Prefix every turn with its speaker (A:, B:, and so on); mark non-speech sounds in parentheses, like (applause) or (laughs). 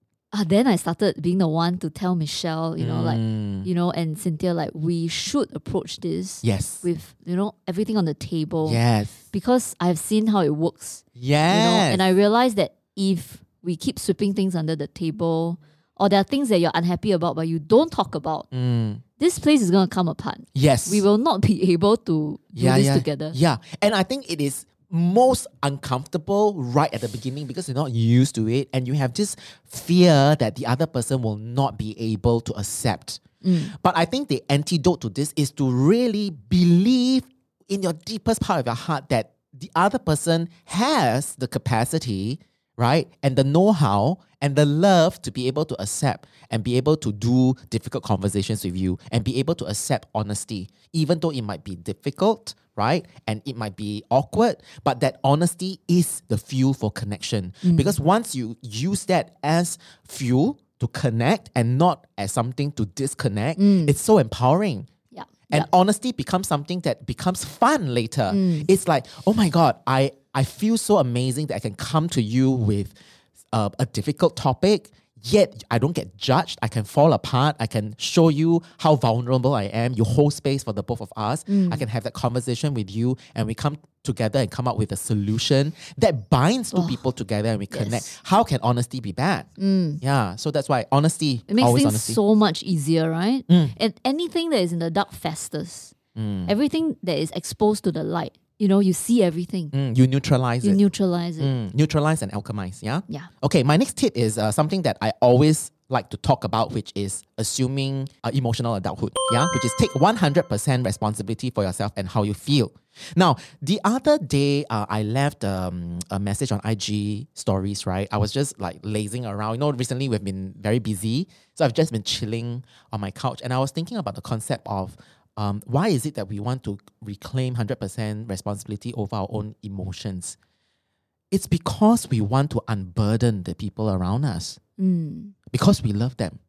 A: uh, then I started being the one to tell Michelle, you know,
B: Mm.
A: like, you know, and Cynthia, like, we should approach this
B: yes.
A: with, you know, everything on the table.
B: Yes.
A: Because I've seen how it works, you know,
B: Yes.
A: and I realized that if we keep sweeping things under the table, or there are things that you're unhappy about but you don't talk about,
B: Mm.
A: this place is going to come apart.
B: yes.
A: We will not be (laughs) able to do this
B: yeah,
A: together.
B: Yeah. And I think it is most uncomfortable right at the beginning because you're not used to it and you have this fear that the other person will not be able to accept.
A: Mm.
B: But I think the antidote to this is to really believe in your deepest part of your heart that the other person has the capacity, right? And the know how and the love to be able to accept and be able to do difficult conversations with you and be able to accept honesty, even though it might be difficult, right? And it might be awkward, but that honesty is the fuel for connection. Because once you use that as fuel, to connect and not as something to disconnect, it's so empowering.
A: Yeah. Mm.
B: And honesty becomes something that becomes fun later. It's like, oh my God, I, I feel so amazing that I can come to you with uh, a difficult topic, yet I don't get judged. I can fall apart. I can show you how vulnerable I am. You hold space for the both of us.
A: Mm.
B: I can have that conversation with you, and we come together and come up with a solution that binds two people together and we connect.
A: yes. Mm.
B: How can honesty be bad? Yeah, so that's why honesty,
A: It makes
B: always Mm.
A: things
B: honesty.
A: so much easier, right? And anything that is in the dark festers.
B: Mm.
A: Everything that is exposed to the light, you know, you see everything.
B: Mm, you neutralize
A: You
B: it.
A: neutralize it.
B: Mm, neutralize and alchemize. Yeah.
A: Yeah.
B: Okay. My next tip is uh, something that I always like to talk about, which is assuming uh, emotional adulthood. Yeah. Which is take 100% responsibility for yourself and how you feel. Now, the other day, uh, I left um, a message on IG stories, right? I was just like lazing around. You know, recently we've been very busy. So I've just been chilling on my couch and I was thinking about the concept of um, why is it that we want to reclaim 100% responsibility over our own emotions? It's because we want to unburden the people around us
A: Mm.
B: because we love them.